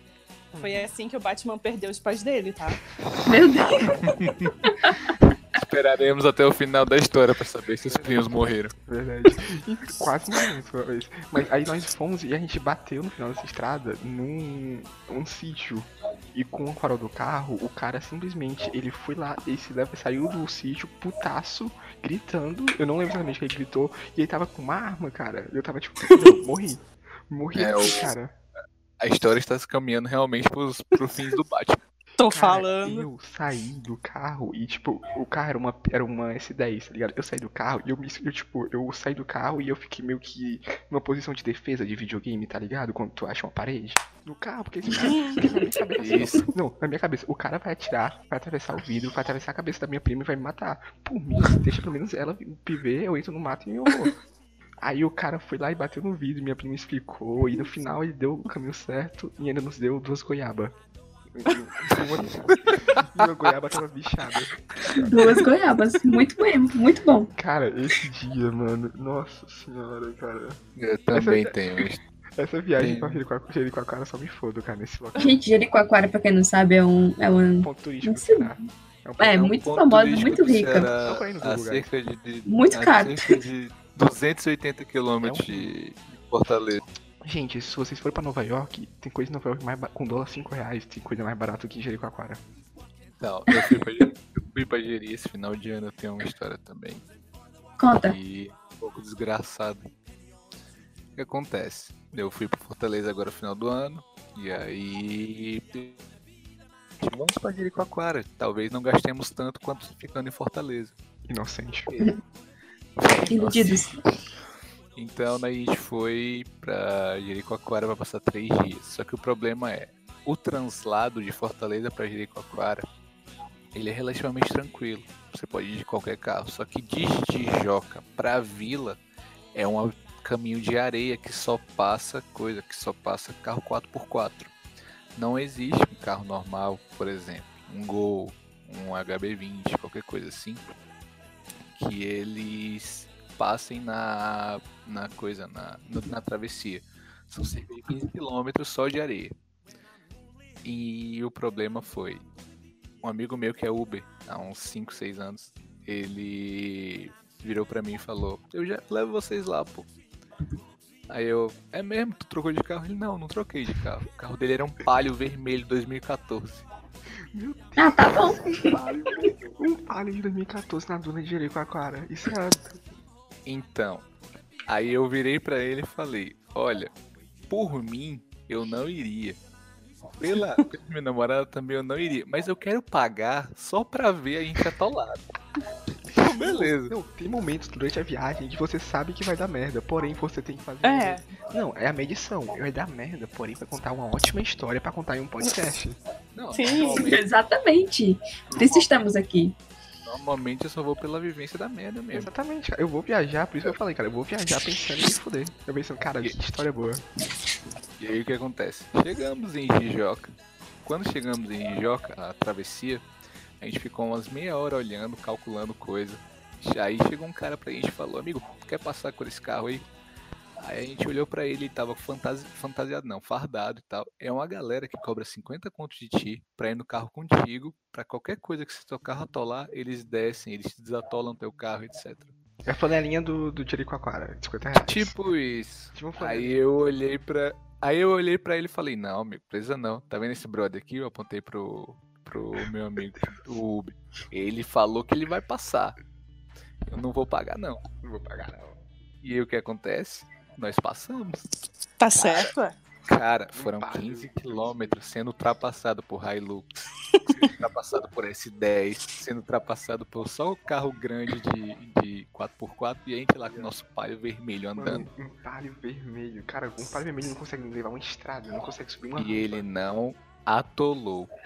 Foi assim que o Batman perdeu os pais dele, tá? Meu Deus. Esperaremos até o final da história pra saber se os primos morreram. Verdade. E quase morremos uma vez. Mas aí nós fomos e a gente bateu no final dessa estrada num um sítio. E com o farol do carro, o cara simplesmente, ele foi lá, ele se leva, saiu do sítio, putaço, gritando. Eu não lembro exatamente o que ele gritou. E ele tava com uma arma, cara. Eu tava tipo, morri. Morri É, aqui, o- cara. A história está se caminhando realmente pros, pro fins do Batman. Tô Cara, falando. Eu saí do carro e, tipo, o carro era uma, era uma S10, tá ligado? Eu saí do carro e eu me. Eu, tipo, eu saí do carro e eu fiquei meio que numa posição de defesa de videogame, tá ligado? Quando tu acha uma parede. No carro, porque esse cara. Porque na minha cabeça. assim, Isso. Não, na minha cabeça, o cara vai atirar, vai atravessar o vidro, vai atravessar a cabeça da minha prima e vai me matar. Por mim, deixa pelo menos ela me ver, eu entro no mato e eu vou. Aí o cara foi lá e bateu no vidro, minha prima explicou, e no final ele deu o caminho certo e ainda nos deu duas goiabas. Uma goiaba tava bichada. Duas goiabas. Muito bem, muito bom. Cara, esse dia, mano, nossa senhora, cara. Eu também Essa- tenho. isso. Essa viagem Tem. pra Jericoacoara Jericoacoara só me fodo, cara, nesse local. Gente, Jericoacoara, pra quem não sabe, é um. É um Ponto turístico. Ceará. um É, um muito famosa, muito rica. A cerca de, de- Muito caro. cerca de 280 quilômetros É um- de Fortaleza. Gente, se vocês forem pra Nova York, tem coisa em Nova York mais com dólar 5 reais, tem coisa mais barata que em Jericoacoara. Não, eu fui pra, eu fui pra Jeri esse final de ano, eu tenho uma história também. Conta. E um pouco desgraçado. O que acontece? Eu fui pra Fortaleza agora no final do ano, e aí. Vamos pra Jericoacoara. Talvez não gastemos tanto quanto ficando em Fortaleza. Inocente. Iludidos. Então a gente foi pra Jericoacoara pra passar três dias. Só que o problema é, o translado de Fortaleza pra Jericoacoara, ele é relativamente tranquilo. Você pode ir de qualquer carro. Só que de Tijoca pra Vila é um caminho de areia que só passa coisa, que só passa carro 4x4. Não existe um carro normal, por exemplo, um Gol, um HB20, qualquer coisa assim, que eles passem na, na coisa, na, na travessia. São cerca de 15 km só de areia. E o problema foi, um amigo meu que é Uber há uns 5, 6 anos, ele virou pra mim e falou: Eu já levo vocês lá, pô. Aí eu, é mesmo? Tu trocou de carro? Ele, não, não troquei de carro. O carro dele era um Palio vermelho 2014. Meu Deus, Ah, tá bom. um palio, um palio de 2014 na duna de Jericoacoara. Isso é Então, aí eu virei pra ele e falei: Olha, por mim, eu não iria. Pela, pela minha namorada também eu não iria. Mas eu quero pagar só pra ver a gente atolado. Então, beleza. Não, tem momentos durante a viagem que você sabe que vai dar merda, porém você tem que fazer. É. Não, é a medição. Vai dar merda, porém vai contar uma ótima história pra contar em um podcast. Não, Sim. Exatamente. Por isso estamos aqui. Normalmente eu só vou pela vivência da merda mesmo. Exatamente, cara. Eu vou viajar, por isso que eu falei, cara. Eu vou viajar pensando em me fuder. Eu pensando, cara, que história boa. E aí o que acontece? Chegamos em Jijoca. Quando chegamos em Jijoca, a travessia, a gente ficou umas meia hora olhando, calculando coisa. Aí chegou um cara pra gente e falou, amigo, quer passar com esse carro aí? Aí a gente olhou pra ele e tava fantasi fantasiado, não, fardado e tal. É uma galera que cobra 50 contos de ti pra ir no carro contigo, pra qualquer coisa que se teu carro atolar, eles descem, eles desatolam teu carro, etc. É a flanelinha do, do Jericoacoara, 50 reais. Tipo isso. Tipo Aí eu olhei pra. Aí eu olhei pra ele e falei, não, amigo, precisa não. Tá vendo esse brother aqui? Eu apontei pro, pro meu amigo, o Uber. Ele falou que ele vai passar. Eu não vou pagar, não. Não vou pagar, não. E aí o que acontece? Nós passamos. Tá certo, é. Cara, foram Pare. 15 quilômetros sendo ultrapassado por Hilux, sendo ultrapassado por S10, sendo ultrapassado por só o carro grande de, de 4x4 e a gente lá com o nosso palio vermelho andando. Mano, um palio vermelho. Cara, um palio vermelho não consegue levar uma estrada, não consegue subir uma E ele não atolou.